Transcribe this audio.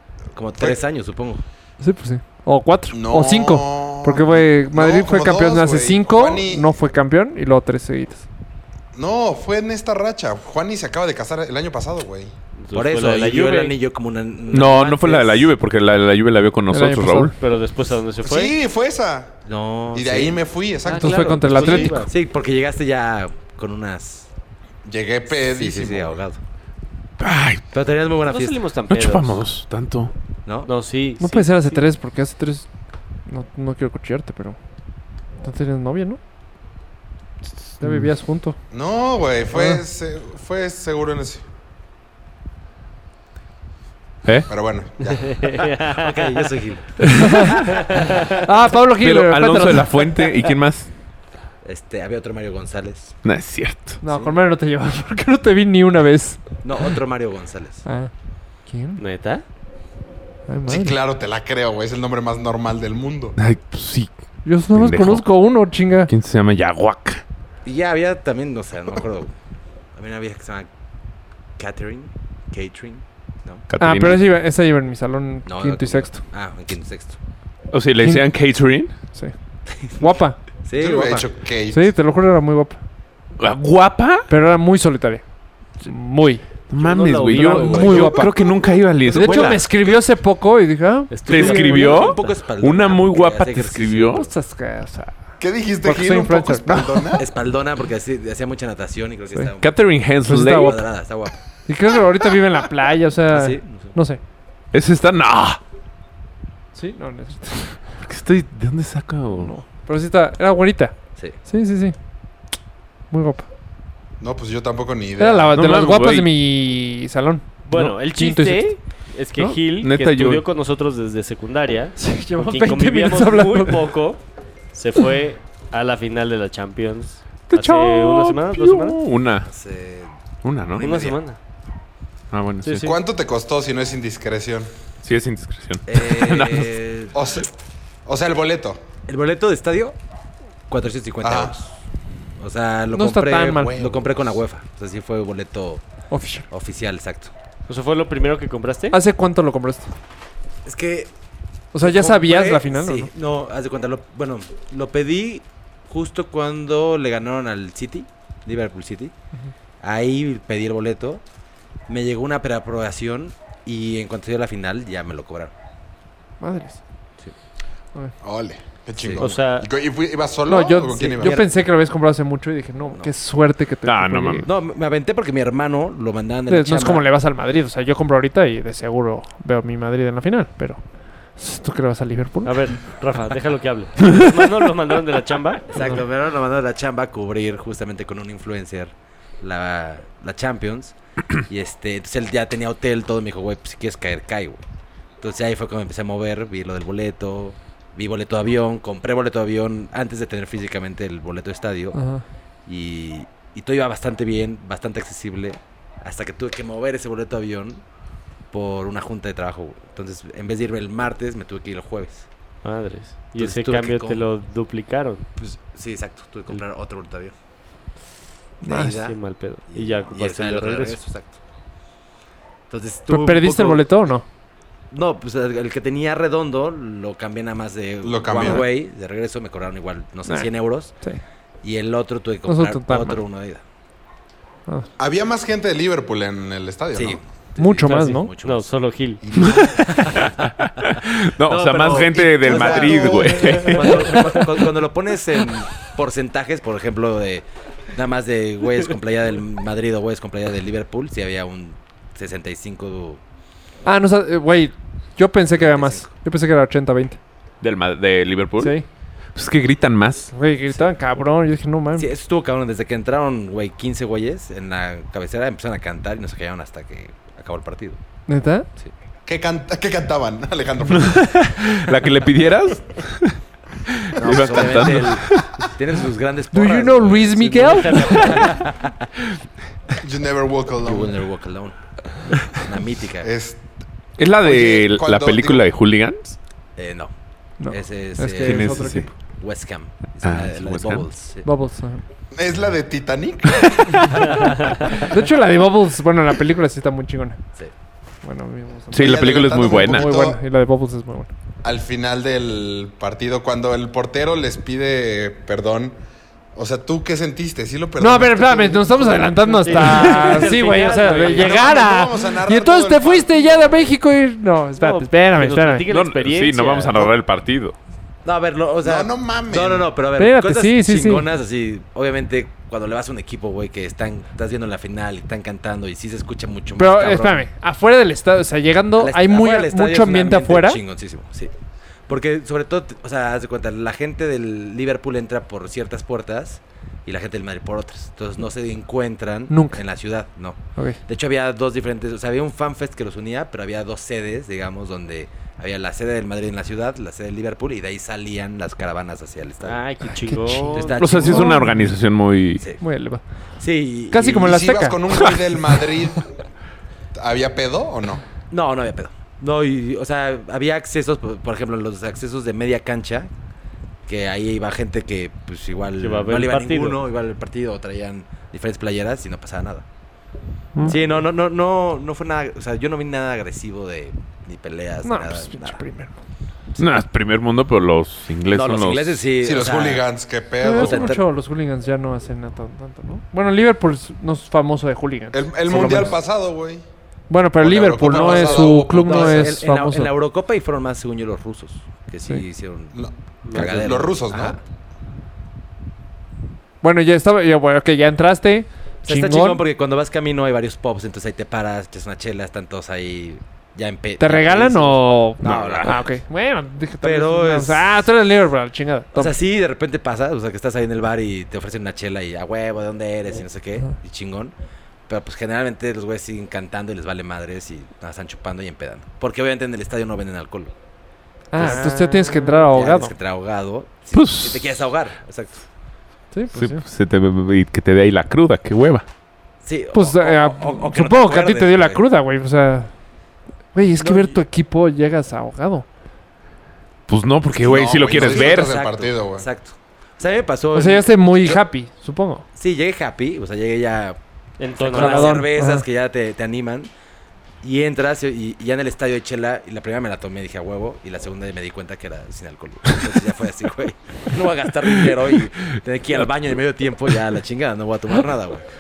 Como tres años, supongo. Sí, pues sí. O cuatro. No. O cinco. Porque fue, Madrid No, fue como campeón dos, hace güey. cinco, Juani- no fue campeón y luego tres seguidas. No, fue en esta racha. Juani se acaba de casar el año pasado, güey. Entonces, Por fue eso, la de la y yo el Juve. anillo como una... No, no fue la de la Juve, porque la de la Juve la vio con El año nosotros, pasado. Raúl. Pero después a dónde se fue. Oh, Ah, Sí, fue esa. No. Y de sí. ahí me fui, exacto. Entonces fue contra el después Atlético. iba. Sí, porque llegaste ya con unas... Llegué Sí, sí, pedísimo. sí, ahogado. Ay, Pero tenías muy buena No fiesta, salimos tan no pedos. chupamos tanto. ¿no? No, sí. No sí, puede ser hace sí. tres, porque hace tres. No, no quiero cuchillarte, pero. No tenías novia, ¿no? Ya Mm. vivías junto. No, güey, fue, Ah. se- fue seguro en ese. ¿Eh? Pero bueno, ya. Ok, yo soy Gil. Ah, Pablo Gil. Pero Alonso de cuéntanos. la Fuente, ¿y quién más? Este, había otro Mario González. No es cierto. No, con Mario no te llevas, porque no te vi ni una vez. No, otro Mario González. Ah. ¿Quién? ¿Neta? Ay, madre. Sí, claro, te la creo, güey. Es el nombre más normal del mundo. Ay, pues sí. Yo solo más Pendejo. conozco uno, chinga. ¿Quién se llama Yaguac? Y ya había también, no sé, no me acuerdo. Había una vieja que se llama Catherine. Catherine. Ah, Caterina. pero esa iba, esa iba en mi salón No, quinto y no, sexto. Ah, en quinto sexto. O sea, le decían Catherine. Sí. Guapa. Sí, Yo le guapa. hubiera hecho Kate. Sí, te lo juro, era muy guapa. Ah, ¿Guapa? Pero era muy solitaria. Muy. No Mames, la güey. ubico, Yo, güey. yo Muy guapa. creo que nunca iba a la De escuela. hecho, me escribió hace poco y dije, ah, ¿Te Estuve- escribió? Un poco espaldona, Una muy porque guapa hacía te ejercicio. escribió. no estás ca- o sea, ¿Qué dijiste, Porque Gil? soy ¿Un poco influencer, ¿no? espaldona? Espaldona porque así- hacía mucha natación y creo que Sí. estaba Catherine Pues está Hensley. guapa. cuadrada, está guapa. ¿Ah, Y creo que ahorita vive en la playa, o ¿Ah, sea. ¿Sí? No sé. No sé. ¿Es esta? No. Sí, no, no es- ¿Qué Estoy, ¿De dónde saca? o- Pero sí está. Era güerita. Sí. Ah. Sí, sí, sí. Muy guapa. No, pues yo tampoco ni idea. Era la, No de las mames, guapas güey. de mi salón. Bueno, No, el quinto y chiste es que No, Gil, neta, que yo- estudió con nosotros desde secundaria, Sí, con llevamos quien 20 convivíamos minutos hablando. muy poco, se fue a la final de la Champions hace una semana, Ah, dos semanas, Una, Hace- una, ¿no? una semana. Ah, bueno, sí. Sí, sí. ¿Cuánto te costó si no es indiscreción? Sí, es indiscreción. eh, O sea, o sea, el boleto. El boleto de estadio, 450 Ajá. euros. O sea, lo, No está compré, tan mal. lo compré con la UEFA. O sea, sí fue boleto Official. oficial, exacto. O sea, fue lo primero que compraste. ¿Hace cuánto lo compraste? Es que O sea, ¿ya Compré- sabías la final? Sí, o no, no? haz de cuenta. Lo, bueno, lo pedí justo cuando le ganaron al City, Liverpool City. Ahí pedí el boleto. Me llegó una preaprobación y en cuanto dio la final ya me lo cobraron. Madres. Ole, qué chingón. O sea, ¿Y cu- y fui- ¿Ibas No, solo yo, o con quién sí, ibas? yo pensé que lo habías comprado hace mucho y dije, no, No. qué suerte que te Ah, tocó no y- mames. No, me me aventé porque mi hermano lo mandaban de la No es chamba. como le vas al Madrid. O sea, yo compro ahorita y de seguro veo a mi Madrid en la final, pero. ¿Tú que le vas al Liverpool? a ver, Rafa, déjalo que hable. Los manos los mandaron de la chamba. Exacto, mi hermano lo mandaron de la chamba a cubrir justamente con un influencer la, la Champions. y este, entonces él ya tenía hotel, todo. Me dijo, güey, pues si quieres caer, cae, güey. Entonces ahí fue cuando me empecé a mover, vi lo del boleto, vi boleto de avión, compré boleto de avión antes de tener físicamente el boleto de estadio. Ajá. Y, y todo iba bastante bien, bastante accesible. Hasta que tuve que mover ese boleto de avión por una junta de trabajo. güey. Entonces, en vez de irme el martes, me tuve que ir el jueves. Madres. Y Entonces ese tuve que cambio te com- lo duplicaron. Pues, sí, exacto. Tuve que comprar otro boleto de avión. De Nice. ida Qué mal pedo. Y ya ocupaste el el de otro de regreso. regreso, exacto. Entonces, ¿Pero tuve un ¿Perdiste el poco- boleto o no? No, pues el el que tenía redondo lo cambié nada más de Lo cambiaron. one way, de regreso me cobraron igual, no sé, Ah. Nah. 100 euros. Sí. Y el otro tuve que No son comprar tan mal. otro uno de ida. Había más gente de Liverpool en el estadio, Sí. ¿no? Mucho Sí, más, sí, ¿no? mucho No, más. solo Gil. No, o No, sea, pero- más gente del o sea, Madrid, no, güey. eh. Cuando, cu- cuando lo pones en porcentajes, por ejemplo, de nada más de güeyes con playa del Madrid o güeyes con playa del Liverpool, sí había un 65. Ah, no, o sea, eh, güey, yo pensé que había más. 95. Yo pensé que era 80-20. Del Ma- de Liverpool. Sí. Pues es que gritan más. Güey, gritaban cabrón. Yo dije, no mames. Sí, eso estuvo cabrón. Desde que entraron, güey, 15 güeyes en la cabecera, empezaron a cantar y no se callaron hasta que acabó el partido. ¿Neta? ¿Qué, canta- qué cantaban, Alejandro? La que le pidieras. No, Iba pues, obviamente, el- tienen sus grandes ¿Do you porras, know güey. Luis Sí, Miguel? You never walk You will alone. Este, never walk alone. Una mítica. Es, Es la de Oye, la cuando- película de Hooligans. Eh, no. No. Ese es, Es que eh, ¿Quién es es otro ese? equipo. West Ham. Es Ah, una de- es la de West Ham. Bubbles. sí. Bubbles. ajá. ¿Es la de Titanic? De hecho, la de Bubbles, bueno, la película sí está muy chingona. Sí. Bueno, a mí me gusta Sí, Oye, la película es muy adelantándome buena. un Muy Esto- buena. Y la de Bubbles es muy buena. Al final del partido, cuando el portero les pide perdón. O sea, ¿tú qué sentiste? ¿Sí lo No, a perdonaste? ver, espérame, nos estamos adelantando Sí. hasta. Al Sí, güey, o final, sea, de güey. llegar No, no a. vamos a narrar Y entonces todo te el fuiste ya de México y. No, espérate, No, espérame, que nos espérame. platique No, la sí, experiencia. no vamos a narrar el partido. No, a ver, lo- o sea. No, no mames. No, no, no, pero a ver. Espérate, cosas sí, sí, sí. chingonas, así. Obviamente, cuando le vas a un equipo, güey, que están, estás viendo la final y están cantando y sí se escucha mucho más. Pero cabrón. espérame, afuera del estadio, o sea, llegando, Al est- hay muy, afuera del estadio es mucho un ambiente afuera. Chingoncísimo, sí. Porque sobre todo, t- o sea, haz de cuenta, la gente del Liverpool entra por ciertas puertas y la gente del Madrid por otras. Entonces no se encuentran Nunca. en la ciudad, no. Ok. De hecho, había dos diferentes, o sea, había un fanfest que los unía, pero había dos sedes, digamos, donde había la sede del Madrid en la ciudad, la sede del Liverpool, y de ahí salían las caravanas hacia el Ah. estadio. Ay, qué chingón. Entonces, estaba O sea, sí es Ah, chingón. una organización muy. Sí. Muy elevado. Sí, y- Casi como ¿Y la si ibas Azteca. con un güey del Madrid, ¿había pedo o no? No, no había pedo. No, y, o sea, había accesos, por, por ejemplo, los accesos de media cancha, que ahí iba gente que, pues igual, Que iba a ver no le el iba a partido. ninguno, iba al partido, o traían diferentes playeras y no pasaba nada. Mm. Sí, no, no, no, no, no fue nada, o sea, yo no vi nada agresivo de ni peleas, No, nada. pues pinche nada. primero. No, es primer mundo, pero los ingleses No, son los ingleses sí. Sí, o los sea, hooligans, qué Pero pedo. sea, hace güey. te- mucho los hooligans ya no hacen nada tan- tanto, ¿no? Bueno, Liverpool es- no es famoso de hooligans. El, el por lo mundial menos. pasado, güey. Bueno, pero Por la Liverpool no Eurocopa es pasada su hubo club, no putazos. es en, en la, en famoso. la Eurocopa y fueron más, según yo, los rusos, que sí, Sí. hicieron No, cagadero. los rusos, ¿no? Ajá. Bueno, ya estaba, ya, bueno, ok, ya entraste. O sea, está chingón. chingón porque cuando vas camino hay varios pubs, entonces ahí te paras, echas una chela, están todos ahí ya en pe- ¿Te regalan o...? Ah, No, no. Ah, ok. Bueno, dije... tal Pero vez una- es- Ah, tú eres Liverpool, chingada. O Toma. sea, sí, de repente pasa, o sea, que estás ahí en el bar y te ofrecen una chela y a huevo, ¿de dónde eres? Y no sé qué, Ajá. y chingón. Pero pues generalmente los güeyes siguen cantando y les vale madres y nada, están chupando y empedando. Porque obviamente en el estadio no venden alcohol. ah, entonces ya tienes que entrar Tienes ahogado. que entrar ahogado. Si, Pues- si te quieres ahogar, exacto. Sí, Sí, pues sí. pues, se te- y que te dé ahí la cruda, qué hueva. Sí, o- Pues o- eh, o- o- o que no te supongo que a ti te acuerdes, dio la güey. cruda, güey. O sea... Güey, es que No, ver y- tu equipo llegas ahogado. Pues no, porque güey, No, si lo güey, quieres no ver. disfrutas. del partido, güey. Exacto. O sea, a mí me pasó. O sea, ya en- esté muy happy, supongo. Sí, llegué happy, o sea, llegué ya con las Entonces, Entonadón. cervezas Ajá. que ya te, te animan. Y entras y, y ya en el estadio de chela. Y la primera me la tomé, dije a huevo. Y la segunda me di cuenta que era sin alcohol. güey. Entonces ya fue así, güey. No voy a gastar dinero y tener que ir al baño en el medio tiempo. Ya a la chingada, no voy a tomar nada, güey.